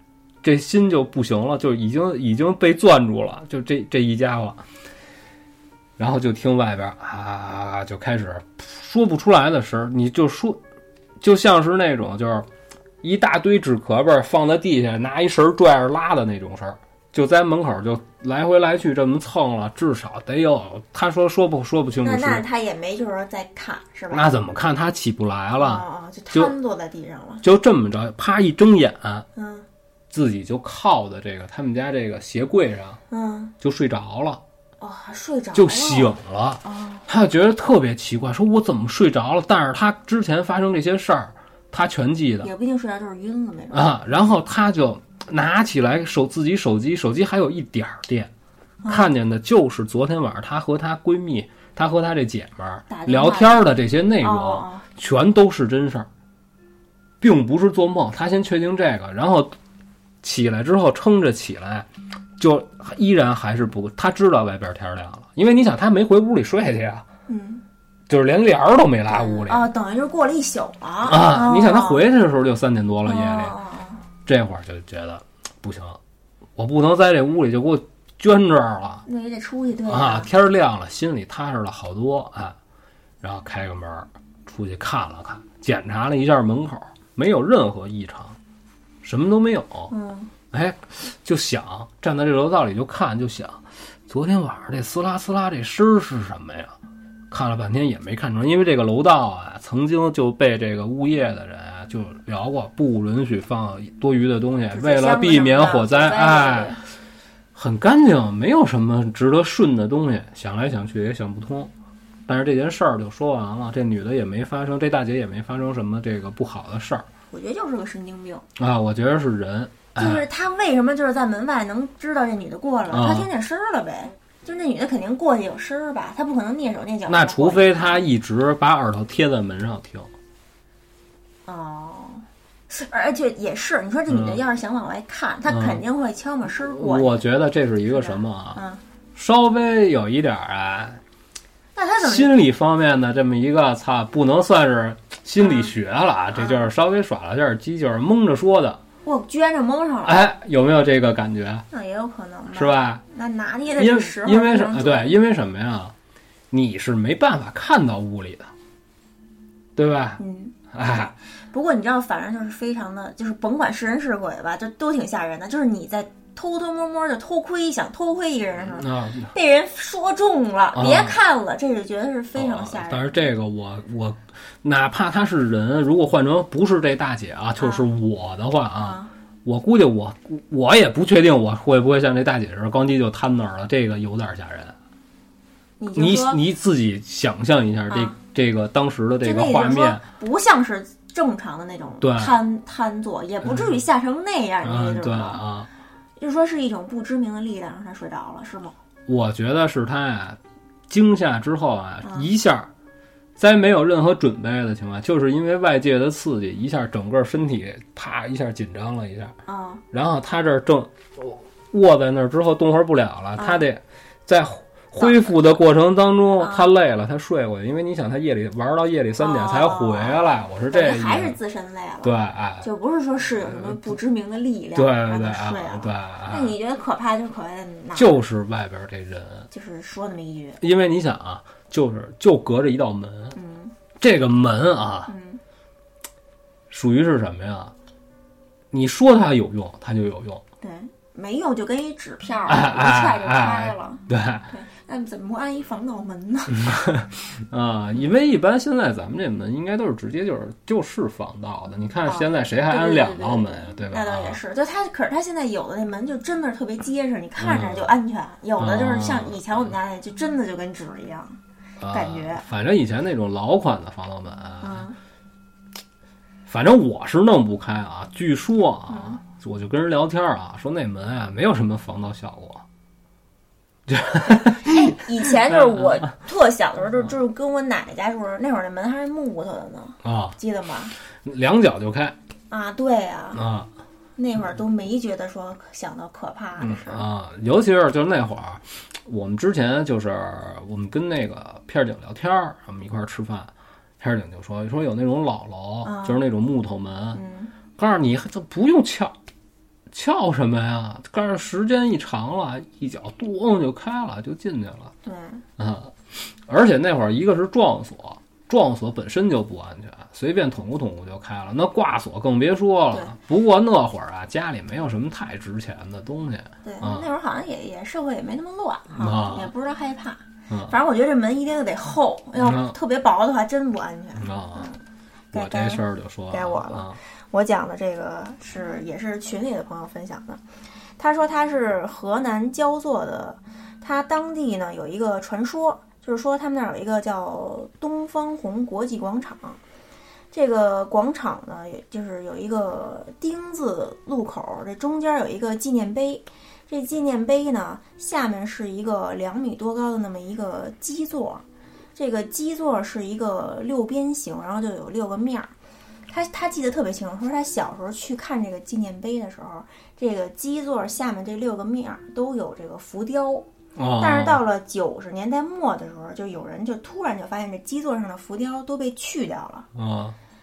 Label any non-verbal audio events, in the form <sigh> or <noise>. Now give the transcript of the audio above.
这心就不行了，就已经已经被攥住了，就这这一家伙。然后就听外边啊，就开始说不出来的声儿，你就说，就像是那种就是一大堆纸壳儿放在地下，拿一绳儿拽着拉的那种声儿，就在门口就来回来去这么蹭了，至少得有他说说不说不清楚那是，那他也没就是说在看是吧？那怎么看他起不来了？哦哦，就瘫坐在地上了。就这么着，啪一睁眼，嗯自己就靠在这个他们家这个鞋柜上嗯，就睡着了，哦，还睡着了就醒了。哦他就觉得特别奇怪，说我怎么睡着了？但是他之前发生这些事儿，他全记得也不一定睡着，就是晕了没准。啊。然后他就拿起来手自己手机，手机还有一点儿电，嗯看见的就是昨天晚上她和她闺蜜，她和她这姐们儿打电话聊天儿的这些内哦容。哦全都是真事儿，并不是做梦。他先确定这个，然后起来之后撑着起来，就依然还是不，他知道外边天亮了，因为你想他没回屋里睡去呀，哦，嗯，就是连帘儿都没拉屋里啊，等于是过了一宿了啊。你想他回去去的时候就三点多了夜里，哦里，这会儿就觉得不行，我不能在这屋里就给我捐这儿了。那也得出去对啊，吧？天儿亮了，心里踏实了好多啊。然后开个门儿出去看了看，检查了一下门口，没有任何异常，什么都没有。嗯，哎，就想站在这楼道里就看，就想昨天晚上这撕拉撕拉这声儿是什么呀？看了半天也没看出来，因为这个楼道啊，曾经就被这个物业的人啊就聊过，不允许放多余的东西，就为是了箱子避什么免的火灾，哎，，很干净，没有什么值得顺的东西。想来想去也想不通，但是这件事儿就说完了，这女的也没发生，这大姐也没发生什么这个不好的事儿我觉得就是个神经病。啊。我觉得是人，哎就是他为什么就是在门外能知道这女的过了，啊他听见声儿了呗。就是那女的肯定过去有声儿吧，他不可能蹑手蹑脚地过去。那除非她一直把耳朵贴在门上听，哦，而且也是，你说这女的嗯要是想往外看，她嗯肯定会悄没声儿过去。我觉得这是一个什么嗯啊？稍微有一点儿啊，那她怎么心理方面的这么一个操，不能算是心理学了啊，这就是稍微耍了点鸡，就是蒙着说的。我撅着蒙上了？哎，有没有这个感觉？那也有可能吧，是？吧？那拿捏的因这为时候因为不什能么？准对，因为什么呀？你是没办法看到屋里的，对吧？嗯。哎，不过你知道，反正就是非常的，就是甭管是人是鬼吧，就都挺吓人的。就是你在偷偷摸摸就偷窥，想偷窥一个人的时候，那被人说中了，啊别看了，这就觉得是 <laughs> 非常吓哦人。但是这个我我，哪怕他是人，如果换成不是这大姐啊，就是我的话啊，啊我估计我我也不确定我会不会像这大姐似的，咣叽就瘫那儿了，这个有点吓人。你就你说，你自己想象一下这、啊这个当时的这就个那画种面说，不像是正常的那种对瘫瘫坐，也不至于吓成那样。你嗯意，思对是吗？啊。就说是一种不知名的力量让他睡着了，是吗？我觉得是他呀，惊吓之后啊，嗯一下，在没有任何准备的情况下，就是因为外界的刺激，一下整个身体啪一下紧张了一下，啊、哦然后他这儿正卧在那儿之后动弹不了了，他得再恢复的过程当中啊，他累了，他睡过去，因为你想，他夜里玩到夜里三点才回来，我是这对，意还是思。自身累了，对，，哎，就啊不是说是有什么不知名的力量对让对他啊睡了，对，那哎你觉得可怕就是可怕在哪？就是外边这人，就是说那么一句，因为你想啊，就是就隔着一道门，嗯这个门啊，嗯属于是什么呀？你说它有用，它就有用。对，没有就跟一纸片儿哎一踹就哎开哎了，对那怎么不安一防盗门呢？啊，因为一般现在咱们这门应该都是直接就是就是防盗的。你看啊现在谁还对安对两对道门呀？对吧？那倒也啊是，就它，可是它现在有的那门就真的是特别结实，你看着就嗯安全；有的就是像以前我们家那，就真的就跟纸一样。感觉啊反正以前那种老款的防盗门，嗯反正我是弄不开啊。据说啊嗯，我就跟人聊天啊，说那门啊没有什么防盗效果。以前就是 <laughs> 我特小的时候，就就是跟我奶奶家住的时候，那会儿那门还是木头的呢，啊，记得吗？两脚就开啊，对啊，啊那会儿都没觉得说想到可怕 <laughs> 的事儿。啊！尤其是就是那会儿，我们之前就是我们跟那个片儿警聊天儿，我们一块儿吃饭，片儿警就说说有那种老楼，啊就是那种木头门，嗯，告诉你这不用撬，撬什么呀？告诉时间一长了，一脚咚就开了，就进去了。嗯对，啊，而且那会儿一个是撞锁，撞锁本身就不安全，随便捅咕捅咕就开了。那挂锁更别说了。不过那会儿啊，家里没有什么太值钱的东西。对，啊那会儿好像也也社会也没那么乱啊哈，也不知道害怕嗯。反正我觉得这门一定得厚，要嗯特别薄的话真不安全。啊，该我这事儿就说该我了啊，我讲的这个是也是群里的朋友分享的，他说他是河南焦作的，他当地呢有一个传说，就是说他们那儿有一个叫东方红国际广场，这个广场呢，也就是有一个丁字路口，这中间有一个纪念碑，这纪念碑呢下面是一个两米多高的那么一个基座，这个基座是一个六边形，然后就有六个面儿。他他记得特别清楚，说他小时候去看这个纪念碑的时候，这个基座下面这六个面儿都有这个浮雕，啊但是到了九十年代末的时候，就有人就突然就发现这基座上的浮雕都被去掉了，啊